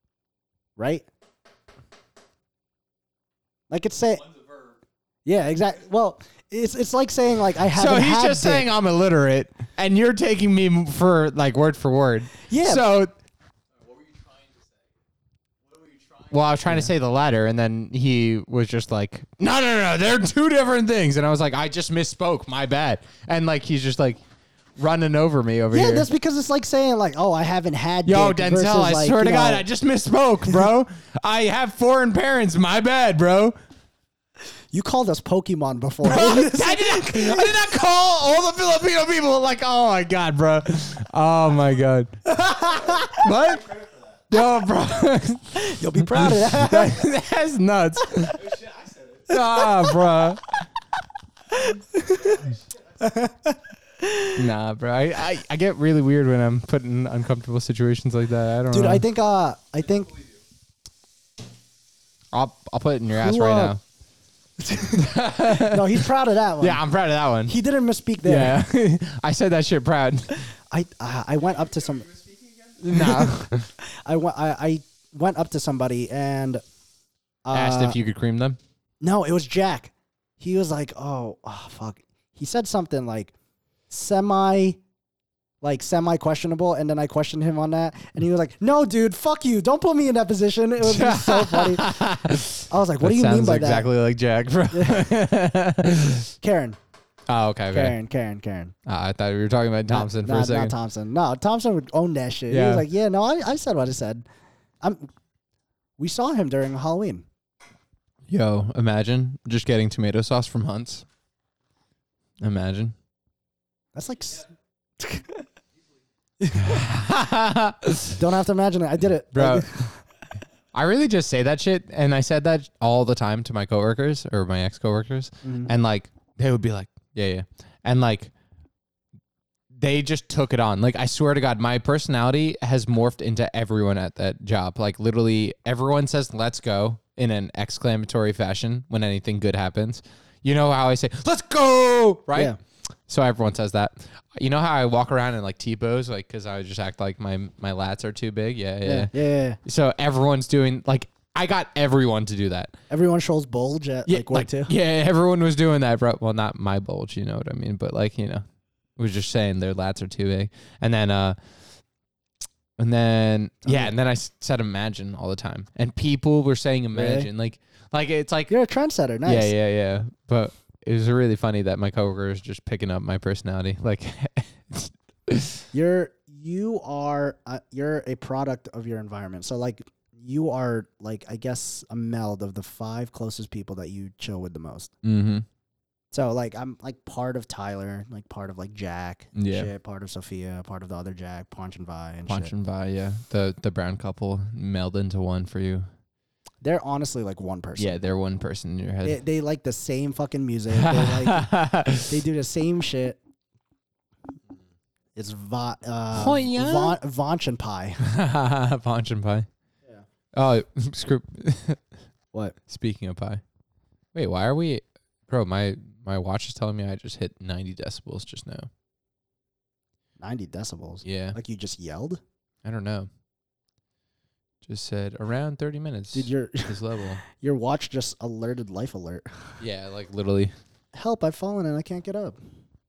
Right? Like it's saying Yeah, exactly. Well, it's it's like saying like I haven't So he's had just dick. saying I'm illiterate, and you're taking me m- for like word for word. Yeah. So. Well, I was trying to say the latter, and then he was just like, "No, no, no, they're two different things." And I was like, "I just misspoke, my bad." And like, he's just like running over me over Yeah, here. that's because it's like saying like, "Oh, I haven't had." Yo, dick Denzel, versus, I like, swear to you God, know- I just misspoke, bro. I have foreign parents. My bad, bro. you called us Pokemon before. I, did not, I did not call all the Filipino people like, oh my God, bro. Oh my God. what? Yo, bro. You'll be proud of that. That- that's nuts. Nah, bro. nah, bro. I, I, I get really weird when I'm put in uncomfortable situations like that. I don't Dude, know. I think uh I think I'll, I'll put it in your ass Who, right uh, now. no, he's proud of that one. Yeah, I'm proud of that one. He didn't misspeak there. Yeah, I said that shit proud. I uh, I went up to some Nah, Uh, I went I, I went up to somebody and uh, asked if you could cream them. No, it was Jack. He was like, "Oh, oh fuck." He said something like semi like semi questionable and then I questioned him on that and he was like, "No, dude, fuck you. Don't put me in that position." It was just so funny. I was like, "What do you mean by exactly like Jack, bro. that?" Karen, oh, okay, okay. Karen, Karen, Karen. Uh, I thought we were talking about Thompson no, for a not second. Thompson. No, Thompson would own that shit. He Yeah. was like, "Yeah, no, I, I said what I said." I'm We saw him during Halloween. Yo, imagine just getting tomato sauce from Hunt's. Imagine. That's like s- bro, don't have to imagine it. I did it. I did- I really just say that shit, and I said that all the time to my coworkers or my ex coworkers, and like they would be like, "Yeah, yeah," and like they just took it on. Like I swear to God, my personality has morphed into everyone at that job. Like literally, everyone says "Let's go" in an exclamatory fashion when anything good happens. You know how I say "Let's go," right? Yeah. So everyone says that. You know how I walk around in like T-bows, like because I just act like my my lats are too big. Yeah, yeah. yeah, yeah. yeah, yeah. So everyone's doing like I got everyone to do that. Everyone shows bulge at like work too. Yeah, everyone was doing that, bro. Well, not my bulge, you know what I mean, but like you know, was just saying their lats are too big, and then uh, and then yeah, and then I s- said imagine all the time, and people were saying imagine like like it's like You're a trendsetter. Nice. yeah yeah yeah, but it was really funny that my coworker is just picking up my personality like. You're you are uh, you're a product of your environment. So like you are like I guess a meld of the five closest people that you chill with the most. mm-hmm. So like I'm like part of Tyler, like part of like Jack, and Yeah. shit, part of Sophia, part of the other Jack, Ponch and Vi, and Punch shit. and by, yeah. The the brown couple meld into one for you. They're honestly like one person. Yeah, they're one person in your They, head. they like the same fucking music. They like they do the same shit. It's va- uh, Oh, yeah? va- Vaunch and Pie. Punch and pie. Oh, screw. What? Speaking of pie, wait, why are we, bro? My my watch is telling me I just hit ninety decibels just now. 90 decibels. Yeah, Like you just yelled? I don't know. Just said around thirty minutes. Did your this level? your watch just alerted life alert? Yeah, like literally. Help, I've fallen and I can't get up.